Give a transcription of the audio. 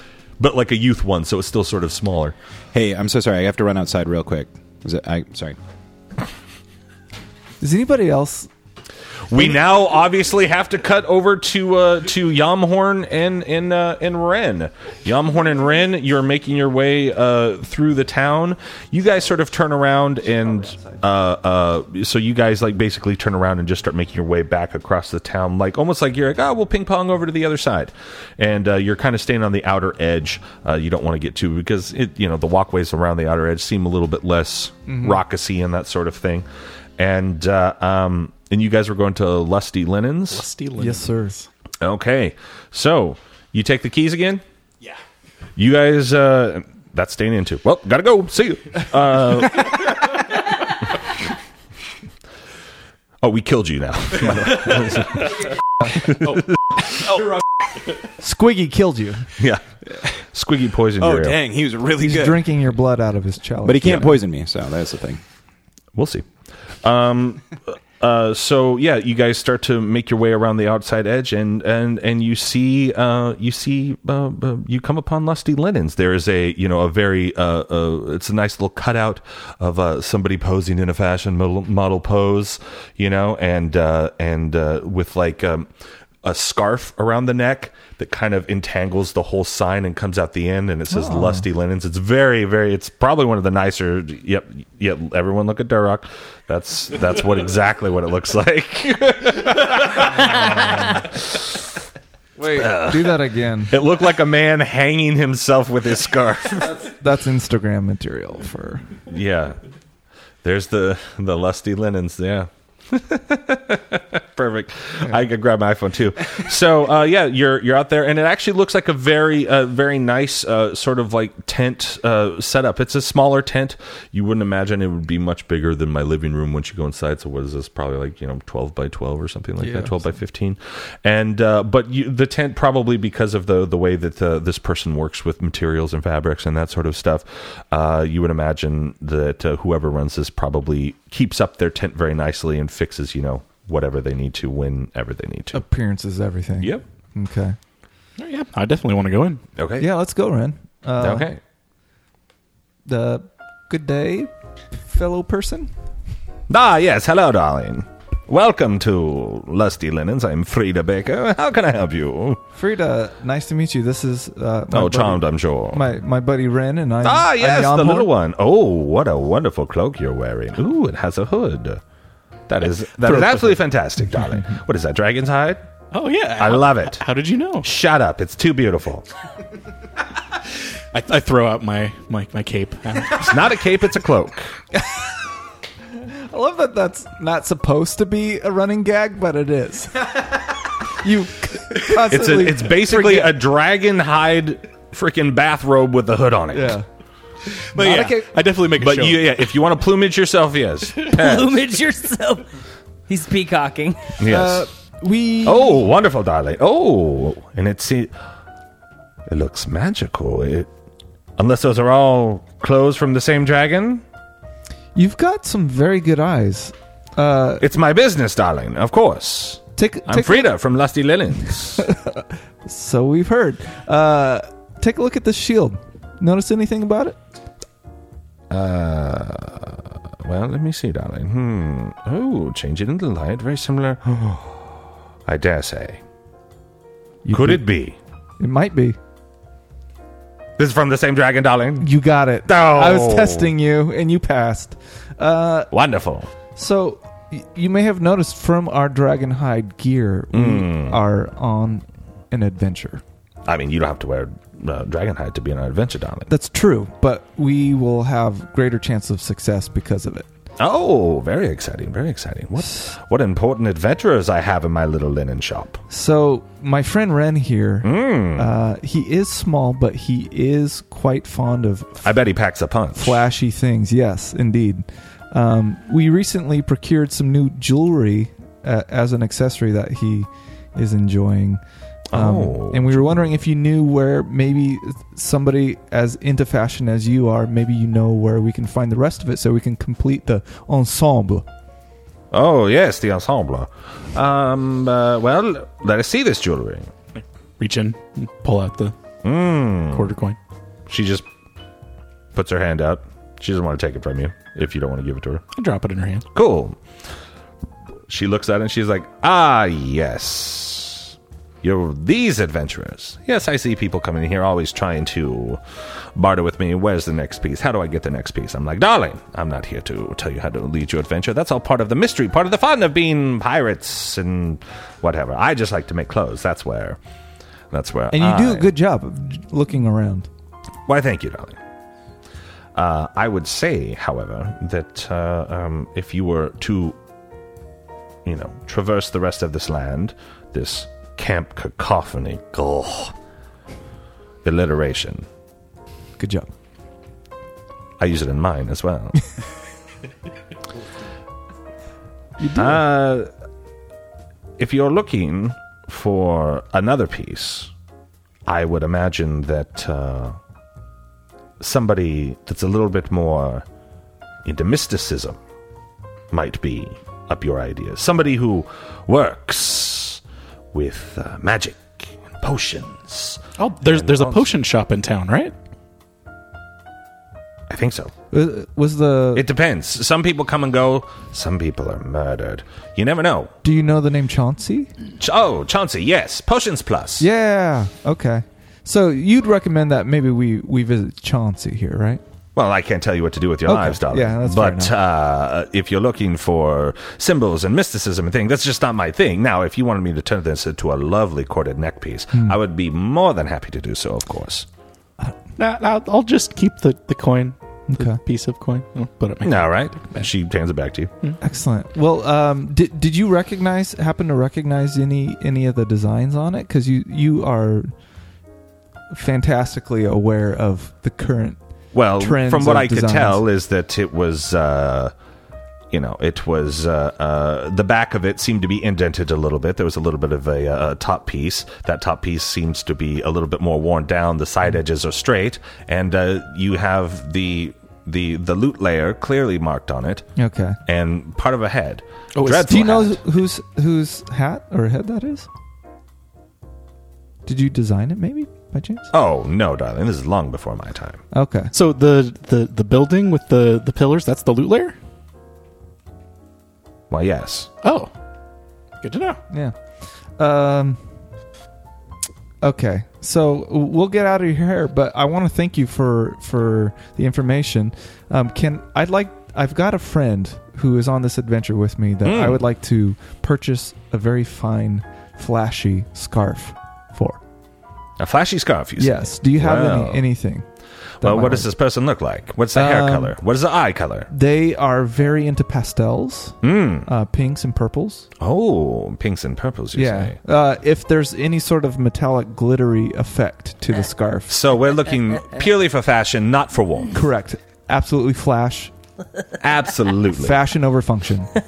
but like a youth one, so it's still sort of smaller. Hey, I'm so sorry. I have to run outside real quick. Is it, I sorry. Does anybody else? We now obviously have to cut over to uh, to Yamhorn and and uh, and Ren. Yamhorn and Ren, you're making your way uh, through the town. You guys sort of turn around and uh, uh, so you guys like basically turn around and just start making your way back across the town, like almost like you're like, oh, we'll ping pong over to the other side, and uh, you're kind of staying on the outer edge. Uh, you don't want to get too because it you know the walkways around the outer edge seem a little bit less raucousy and that sort of thing, and. Uh, um, and you guys were going to Lusty Linens. Stealing. Yes, sir. Okay, so you take the keys again. Yeah. You guys, uh, that's staying into. Well, gotta go. See you. Uh, oh, we killed you now. Squiggy killed you. yeah. Squiggy poisoned your ale. Oh, he was really He's drinking your blood out of his chalice. But he can't poison me, so that's the thing. We'll see. Um, uh, so yeah, you guys start to make your way around the outside edge, and and and you see, uh, you see, uh, uh, you come upon Lusty Linens. There is a you know a very uh, uh, it's a nice little cutout of uh, somebody posing in a fashion model, model pose, you know, and uh, and uh, with like. Um, a scarf around the neck that kind of entangles the whole sign and comes out the end and it says lusty linens it's very very it's probably one of the nicer yep yep everyone look at duroc that's that's what exactly what it looks like Wait, do that again. it looked like a man hanging himself with his scarf That's Instagram material for. yeah there's the the lusty linens yeah Perfect. I could grab my iPhone too. So uh, yeah, you're you're out there, and it actually looks like a very uh, very nice uh, sort of like tent uh, setup. It's a smaller tent. You wouldn't imagine it would be much bigger than my living room once you go inside. So what is this? Probably like you know twelve by twelve or something like that, twelve by fifteen. And uh, but you, the tent probably because of the the way that the, this person works with materials and fabrics and that sort of stuff, uh, you would imagine that uh, whoever runs this probably keeps up their tent very nicely and fixes you know whatever they need to whenever they need to. Appearance is everything. Yep. Okay. Oh, yeah, I definitely want to go in. Okay. Yeah, let's go, Ren. Uh, Okay. Uh, good day, fellow person. Ah, yes. Hello, darling. Welcome to Lusty Linens. I'm Frida Baker. How can I help you? Frida, uh, nice to meet you. This is uh, my oh, buddy- charmed, I'm sure. My my buddy Ren and I. ah, yes, the little one. Oh, what a wonderful cloak you're wearing. Ooh, it has a hood. That is that is absolutely fantastic, darling. What is that? Dragon's hide? Oh yeah, I love it. How did you know? Shut up. It's too beautiful. I, I throw out my my, my cape. It's not a cape, it's a cloak. I love that. That's not supposed to be a running gag, but it is. you constantly. It's a, it's basically a dragon hide freaking bathrobe with a hood on it. yeah. Not but a yeah, cape. I definitely make a But show. you, yeah, if you want to plumage yourself, yes. Uh, Plumage yourself. He's peacocking. Yes. Uh, we. Oh, wonderful, darling. Oh, and it see, it looks magical. It, unless those are all clothes from the same dragon. You've got some very good eyes. Uh, It's my business, darling. Of course. take I'm take Frida from Lusty Linens. So we've heard. Uh, take a look at this shield. Notice anything about it? well, let me see, darling. Hmm. Oh, change it in the light. Very similar. I dare say. Could it be? It might be. This is from the same dragon, darling. You got it. No. I was testing you, and you passed. Uh, Wonderful. so y- you may have noticed from our dragon hide gear, we are on an adventure. I mean, you don't have to wear uh, dragon hide to be on an adventure, darling. That's true, but we will have greater chance of success because of it. Oh, very exciting, very exciting. What what important adventurers I have in my little linen shop. So my friend Ren here, uh, he is small, but he is quite fond of I bet he packs a punch. flashy things. Yes, indeed. Um, we recently procured some new jewelry uh, as an accessory that he is enjoying. Um, Oh. And we were wondering if you knew where maybe somebody as into fashion as you are, maybe you know where we can find the rest of it so we can complete the ensemble. Oh, yes, the ensemble. Um, uh, well, let us see this jewelry. reach in, and pull out the Mm. quarter coin. She just puts her hand out. She doesn't want to take it from you if you don't want to give it to her. I drop it in her hand. Cool. She looks at it and she's like, Ah, yes. You're these adventurers. Yes, I see people coming here always trying to barter with me. Where's the next piece? How do I get the next piece? I'm like, Darling, I'm not here to tell you how to lead your adventure. That's all part of the mystery, part of the fun of being pirates and whatever. I just like to make clothes. That's where. That's where. And you I do a good job of looking around. why, thank you, darling. Uh, I would say, however, that uh, um, if you were to, you know, traverse the rest of this land, this camp cacophony, ugh, alliteration, Good job. I use it in mine as well. Uh, if you're looking for another piece, I would imagine that uh, somebody that's a little bit more into mysticism might be up your ideas. Somebody who works with uh, magic and potions. Oh, there's there's a potion shop in town, right? I think so. Uh, Was the It depends. Some people come and go. Some people are murdered. You never know. do you know the name Chauncey? Ch- oh, Chauncey, yes. Potions Plus. Yeah. Okay. So you'd recommend that maybe we we visit Chauncey here, right? Well, I can't tell you what to do with your Okay. lives, darling. Yeah, that's fair but uh, if you're looking for symbols and mysticism and things, that's just not my thing. Now, if you wanted me to turn this into a lovely corded neck piece, Hmm. I would be more than happy to do so, of course. Nah, I'll, I'll just keep the, the coin. the Okay. piece of coin. I'll put it in my All right. She hands it back to you. Excellent. Well, um, did did you recognize happen to recognize any any of the designs on it? Because you you are fantastically aware of the current. Well, Trends from what of I could designs. tell, is that it was, uh, you know, it was uh, uh, the back of it seemed to be indented a little bit. There was a little bit of a uh, top piece. That top piece seems to be a little bit more worn down. The Mm. side edges are straight, and uh, you have the the the loot layer clearly marked on it, Okay. and part of a head. Oh, Do you know whose whose hat or head that is? Did you design it maybe by chance? Oh no, darling! This is long before my time. Okay. So the, the the building with the the pillars, that's the loot layer. Why, yes. Oh, good to know. Yeah. Um. Okay, so we'll get out of here, but I want to thank you for for the information. Um, can I'd like I've got a friend who is on this adventure with me that Hmm. I would like to purchase a very fine, flashy scarf for. A flashy scarf. You say? Yes. Do you have Wow. any anything? that Well, might what does work? this person look like? What's the hair Um, color? What is the eye color? They are very into pastels, Mm. uh, pinks and purples. Oh, pinks and purples, you yeah. say. Uh, if there's any sort of metallic glittery effect to the scarf, So we're looking purely for fashion, not for warmth. correct. Absolutely flash. Absolutely. Fashion over function.